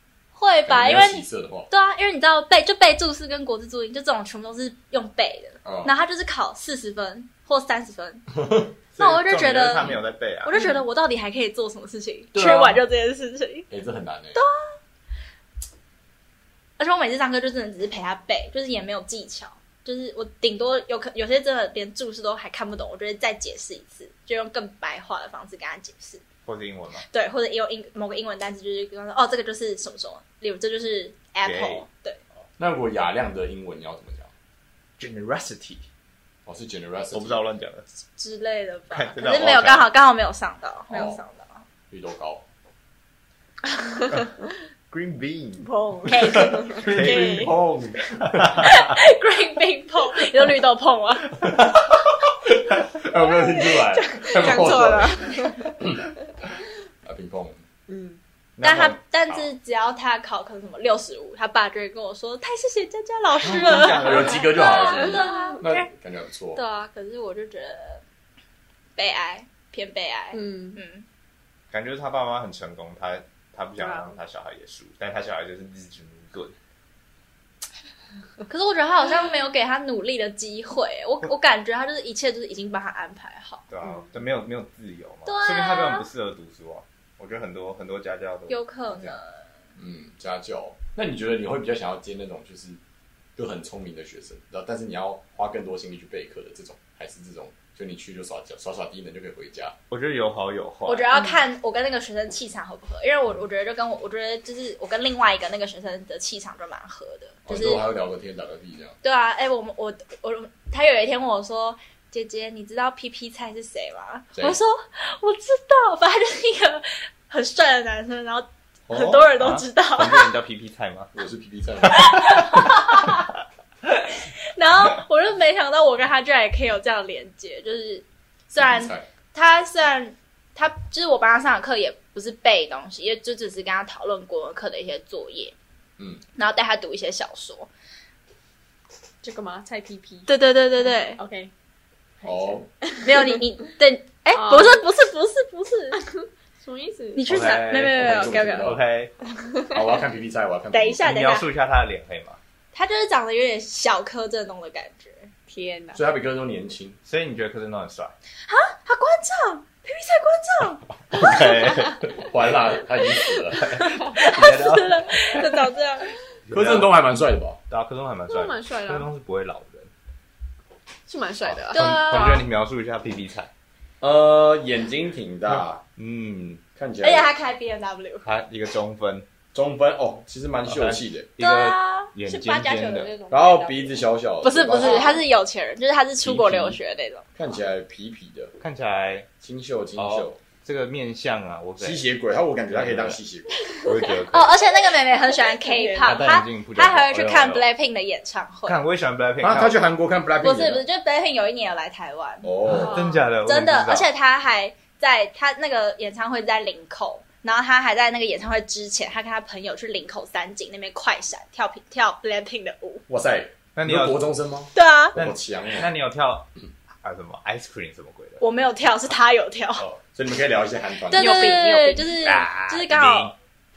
会吧，因为你起色的话，对啊，因为你知道背就背注释跟国字注音，就这种全部都是用背的。哦嗯然后他就是考四十分或三十分，所以那我就觉得重点是他没有在背啊我。就觉得我到底还可以做什么事情、对啊去挽救这件事情。哎、这很难哎、啊而且我每次上课就真的只是陪他背，就是也没有技巧，就是我顶多有可有些真的连注释都还看不懂，我就会再解释一次，就用更白话的方式跟他解释。或是英文吗？对，或者用英某个英文单词，就是跟他说哦，这个就是什么什么，例如这就是 apple， Gay 对，那如果雅量的英文你要怎么讲？ generosity，哦，是 generous，我不知道乱讲的。。之类的吧真的可是好没有好看刚哦好刚好没有上到，没有上到。绿豆糕， Green bean，砰！可以对 Green 哦， Green Bean 碰，你说绿豆碰啊？哎，我没有听出 来，讲错了，啊，冰碰，嗯，但那他但是只要他考可能什么六十五，他爸就会跟我说太谢谢佳佳老师我了。讲有了及格就好了，对是不是？啊，那感觉还不错对。啊，可是我就觉得悲哀，偏悲哀。嗯，嗯， 感觉他爸妈很成功，他他不想让他小孩也输，但他小孩就是一直努力。可是我觉得他好像没有给他努力的机会，我我感觉他就是一切就是已经帮他安排好，对啊嗯，就没有没有自由嘛，对啊说明他根本不适合读书啊。我觉得很多很多家教都有可能。嗯，家教。那你觉得你会比较想要接那种就是就很聪明的学生，然后但是你要花更多心力去备课的这种，还是这种就就你去就耍耍耍低能就可以回家。我觉得有好有坏。我觉得要看我跟那个学生气场合不合，因为我我觉得就跟我我觉得就是我跟另外一个那个学生的气场就蛮合的，哦就你是说我还会聊个天打个屁这样。对啊，哎、我们我我他有一天问我说：“姐姐，你知道 PP 菜是谁吗？”谁我说：“我知道，反正就是一个很帅的男生，然后哦很多人都知 道。很啊多人叫皮皮菜吗？我是 P P 站，然后我就没想到我跟他居然也可以有这样的连接，就是虽然他虽然他就是我帮他上的课也不是背东西，也就只是跟他讨论国文课的一些作业，嗯，然后带他读一些小说。这个吗？蔡 P P。对对对对对， OK。 哦，没有你你对，哎、哦不是不是不是不是，什么意思？啊你去想， OK，没有没有没有， OK，啊不要不要。 OK，好，我要看 P P 菜，我要看 PPT。等一下，你等一描下，述一下他的脸可以吗？他就是长得有点小柯震东的感觉。天哪！所以他比柯震东年轻，所以你觉得柯震东很帅他观众，P P 在观众， ？OK， 完了，他已经死 了。你觉得 真的就长 这样。柯震，东还蛮帅的吧？对啊，柯震东还蛮帅柯震东蛮帅的的，啊柯震东是不会老的人。是蛮帅的啊。对啊我觉得你描述一下皮皮菜，呃，眼睛挺大，嗯，看起而且来他开 B N W，他一个中分，中分哦，其实蛮秀气的。一对个啊，眼是尖八加九尖的的那种。啊然后鼻子小小不的，是不嘴是，巴他是有钱人，就是他是出国留学那种。看起来痞痞的，看起来清秀清秀哦，这个面相啊，我吸给血鬼。他我感觉他可以当吸血鬼。我会觉得可哦，以。而且那个妹妹很喜欢 K-pop，戴眼她镜不久她还会去看哎呦哎 Blackpink 的演唱呦会。看我也喜欢 Blackpink，啊，看他去韩国看 Blackpink 不是不是，的就 Blackpink 有一年有来台湾，哦，真假的，我真怎的么知，道而且她还在她那个演唱会在林口。然后她还在那个演唱会之前，她跟她朋友去林口三井那边快闪跳跳 Blackpink 的舞。哇塞，那你你是国有中生吗？对啊，那好强哦！那你有跳啊什么 ice cream 什么鬼的？我没有跳，是她有跳。哦，所以你们可以聊一些韩团。对对有病对对，有病就是啊就是刚好，